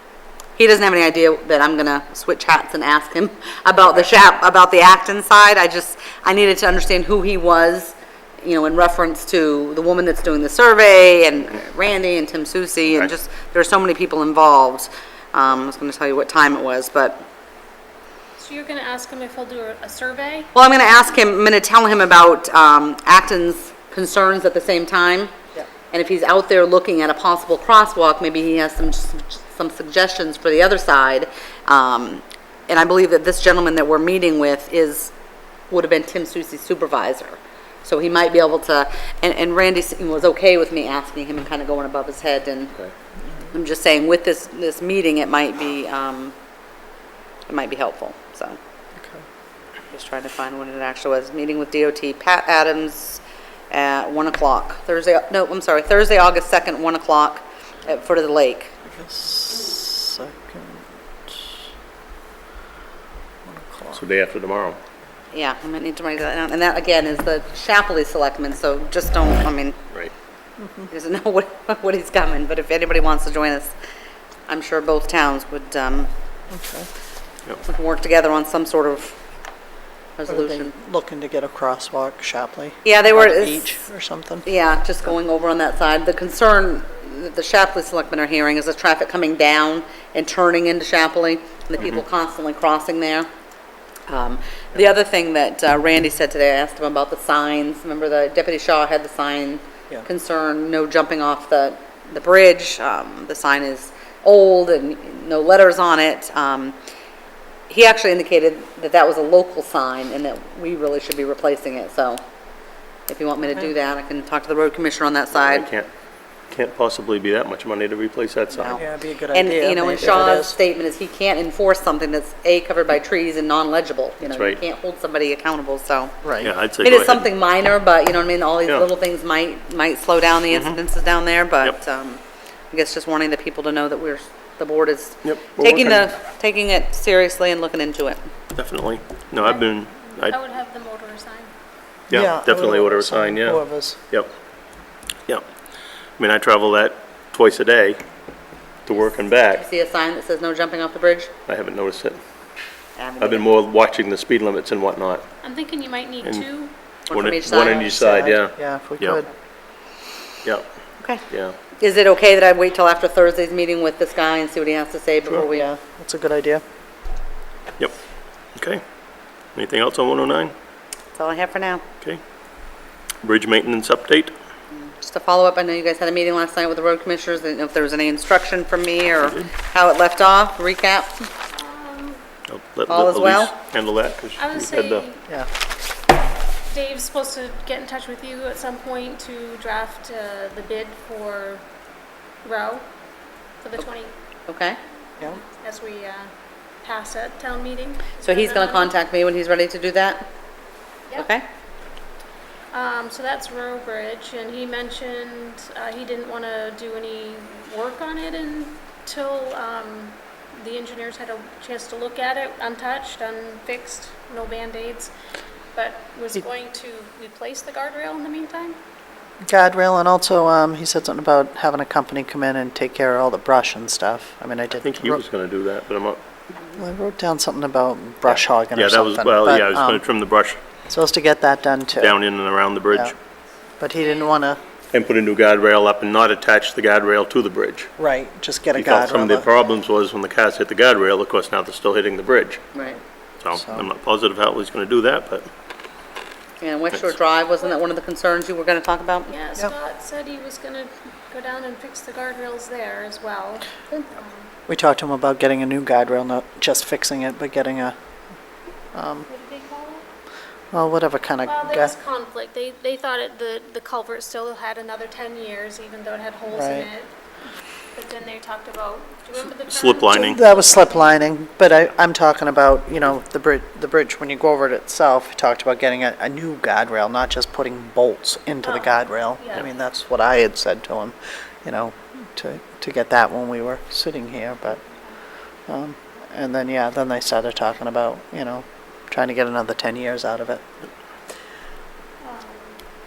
he doesn't have any idea that I'm gonna switch hats and ask him about the chap, about the Acton side. I just, I needed to understand who he was, you know, in reference to the woman that's doing the survey and Randy and Tim Susi and Right. just, there are so many people involved. Um, I was gonna tell you what time it was, but, So you're gonna ask him if he'll do a- a survey? well, I'm gonna ask him, I'm gonna tell him about, um, Acton's concerns at the same time. And if he's out there looking at a possible crosswalk, maybe he has some, some suggestions for the other side. Um, and I believe that this gentleman that we're meeting with is, would have been Tim Susi's supervisor. So he might be able to, and, and Randy was okay with me asking him and kind of going above his head and I'm just saying with this, this meeting, it might be, um, it might be helpful, so. Just trying to find when it actually was. Meeting with DOT, Pat Adams at 1 o'clock, Thursday, no, I'm sorry, Thursday, August 2nd, 1 o'clock at foot of the lake. Second. One o'clock. So day after tomorrow. Yeah, I might need to write that down. And that, again, is the Chapley Selectmen, so just don't, I mean, Right. he doesn't know what, what he's coming, but if anybody wants to join us, I'm sure both towns would, um, Okay. we can work together on some sort of Are they resolution. Looking to get a crosswalk, Shapley. Yeah, they were- At the it's- Beach or something. Yeah, just going over on that side. The concern that the Shapley Selectmen are hearing is the traffic coming down and turning into Shapley, and the people constantly crossing there. Um, The other thing that uh, Randy said today, I asked him about the signs. Remember the Deputy Shaw had the sign Yeah. concern, no jumping off the, the bridge. Um, The sign is old and no letters on it. Um, He actually indicated that that was a local sign and that we really should be replacing it, so if you want me to do that, I can talk to the road commissioner on that I side. can't, can't possibly be that much money to replace that No. sign. Yeah, it'd be a good And, idea, you know, maybe, and if it Shaw's is. statement is he can't enforce something that's, A, covered by trees and non-legible. You know, That's you right. can't hold somebody accountable, so. Right. Yeah, I'd say It go is ahead. something minor, but, you know what I mean, all these Yeah. Mm-hmm. little things might, might slow down the incidences down there, but, Yep. um, I guess just wanting the people to know that we're, the board is Yep, we're taking working. the, taking it seriously and looking into it. Definitely. No, I've been, I I, would have the motor sign. Yeah, I yeah, would definitely hope order a so, sign, yeah. Whoever's, Yep. Yep. I mean, I travel that twice a day to work and back. See a sign that says no jumping off the bridge? I haven't noticed it. Yeah, I'm I've been more watching the speed limits and whatnot. I'm thinking you might need And- two. One from in- each One side. on each side, yeah. yeah, if we Yeah. could. Yep, Okay. yeah. Is it okay that I wait till after Thursday's meeting with this guy and see what he has to say before Sure. we, uh, Yeah, that's a good idea. Yep. Okay. Anything else on 109? that's all I have for now. Okay. Bridge maintenance update? Just a follow-up, I know you guys had a meeting last night with the road commissioners, I didn't know if there was any instruction from me or Mm-hmm. how it left off, recap. I'll let- All let is well? Elise Handle that, because I would you had the, say Yeah, Dave's supposed to get in touch with you at some point to draft uh, the bid for Row for the Oh. 20, Okay, yeah. as we uh, pass at town meeting. so he's gonna contact me when he's ready to do that? Yep. Okay, Um, so that's Row Bridge, and he mentioned, uh, he didn't wanna do any work on it until, um, the engineers had a chance to look at it, untouched, unfixed, no Band-Aids, but was going to replace the guardrail in the meantime? Guardrail, and also, um, he said something about having a company come in and take care of all the brush and stuff. I mean, I did. I think he was going to do that, but I'm not. I wrote down something about brush hogging Yeah, or that was, something. well, but, yeah, I was going um, to trim the brush Supposed to get that done too. down in and around the bridge Yeah. But he didn't want to, and put a new guardrail up and not attach the guardrail to the bridge. right, just get a He felt some of the guardrail. up. problems was when the cars hit the guardrail, of course, now they're still hitting the bridge. right. So So- I'm not positive how he's going to do that, but And West Shore Drive, wasn't that one of the concerns you were gonna talk about? Yeah, Scott said he was gonna go down and fix the guardrails there as well. We talked to him about getting a new guardrail, not just fixing it, but getting a, What did they call it? well, whatever kind of, Well, there was conflict. They, they thought it, the, the culvert still had another ten years, even though it had holes in Right. it. But then they talked about, do you remember the term? slip lining. that was slip lining, but I, I'm talking about, you know, the bridge, the bridge, when you go over it itself, we talked about getting a, a new guardrail, not just putting bolts into the Oh, guardrail. I yeah. mean, that's what I had said to him, you know, to, to get that when we were sitting here, but, um, and then, yeah, then they started talking about, you know, trying to get another ten years out of it.